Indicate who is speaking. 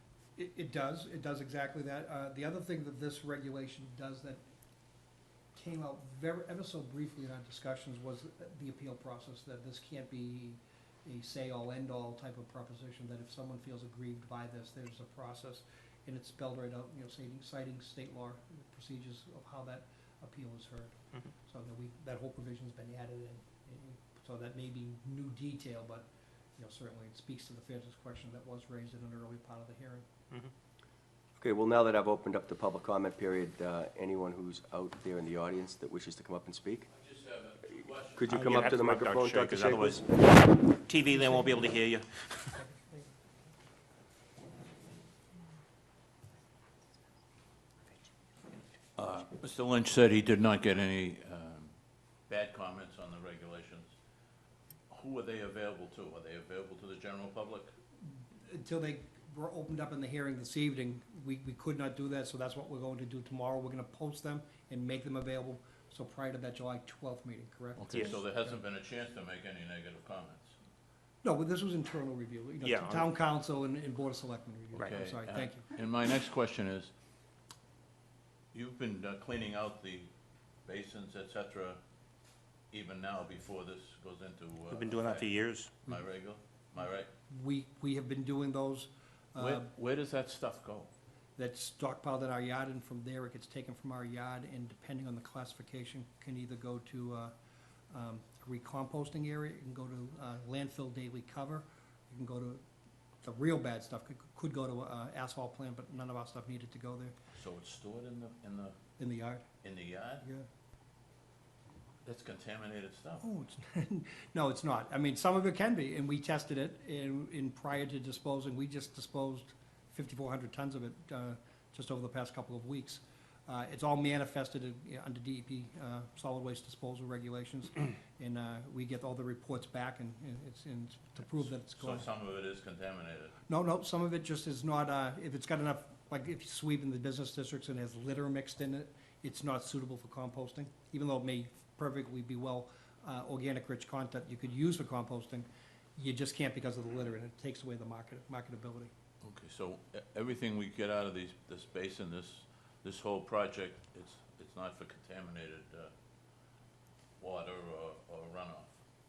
Speaker 1: It, it does, it does exactly that. Uh, the other thing that this regulation does that came out very, ever so briefly in our discussions was the appeal process, that this can't be a say-all, end-all type of proposition, that if someone feels aggrieved by this, there's a process, and it's spelled right out, you know, citing, citing state law procedures of how that appeal is heard.
Speaker 2: Mhm.
Speaker 1: So that we, that whole provision's been added in, and so that may be new detail, but, you know, certainly it speaks to the fairness question that was raised in an early part of the hearing.
Speaker 3: Okay, well, now that I've opened up the public comment period, uh, anyone who's out there in the audience that wishes to come up and speak? Could you
Speaker 2: Uh,
Speaker 3: come
Speaker 2: you'd
Speaker 3: up
Speaker 2: have
Speaker 3: to the
Speaker 2: to come up, Dr.
Speaker 3: microphone,
Speaker 2: Shea,
Speaker 3: Dr.
Speaker 2: 'cause
Speaker 3: Shea?
Speaker 2: otherwise-
Speaker 3: please?
Speaker 2: TV, they won't be able to hear you.
Speaker 4: Mr. Lynch said he did not get any um, bad comments on the regulations. Who are they available to? Are they available to the general public?
Speaker 1: until they were opened up in the hearing this evening, we, we could not do that, so that's what we're going to do tomorrow. We're gonna post them and make them available, so prior to that July twelfth meeting, correct?
Speaker 2: Yes.
Speaker 4: So there hasn't been a chance to make any negative comments.
Speaker 1: No, but this was internal review, you know,
Speaker 2: Yeah.
Speaker 1: town council and, and board of selectmen review. I'm
Speaker 4: Okay,
Speaker 1: sorry,
Speaker 4: uh,
Speaker 1: thank you.
Speaker 4: And my next question is, you've been uh, cleaning out the basins, et cetera, even now before this goes into. uh,
Speaker 2: We've been doing that for
Speaker 4: effect.
Speaker 2: years.
Speaker 4: Am I regular? Am I right?
Speaker 1: We, we have been doing those, uh,
Speaker 4: Where, where does that stuff go?
Speaker 1: that's stockpiled in our yard, and from there it gets taken from our yard, and depending on the classification, can either go to, uh, um, a recomposting area, it can go to, uh, landfill daily cover, it can go to, the real bad stuff could, could go to, uh, asphalt plant, but none of our stuff needed to go there
Speaker 4: So it's stored in the, in the,
Speaker 1: in the yard.
Speaker 4: in the yard?
Speaker 1: Yeah.
Speaker 4: That's contaminated stuff.
Speaker 1: Oh, it's, no, it's not. I mean, some of it can be, and we tested it, and, and prior to disposing, we just disposed fifty-four hundred tons of it, uh, just over the past couple of weeks. Uh, it's all manifested in- yeah, under DEP, uh, solid waste disposal regulations, and, uh, we get all the reports back and, and it's, and to prove that it's
Speaker 4: So
Speaker 1: gone.
Speaker 4: some of it is contaminated.
Speaker 1: No, no, some of it just is not, uh, if it's got enough, like if you sweep in the business districts and has litter mixed in it, it's not suitable for composting, even though it may perfectly be well, uh, organic rich content you could use for composting. You just can't because of the litter and it takes away the market, marketability.
Speaker 4: Okay, so e- everything we get out of these, this basin, this, this whole project, it's, it's not for contaminated, uh, water or, or runoff?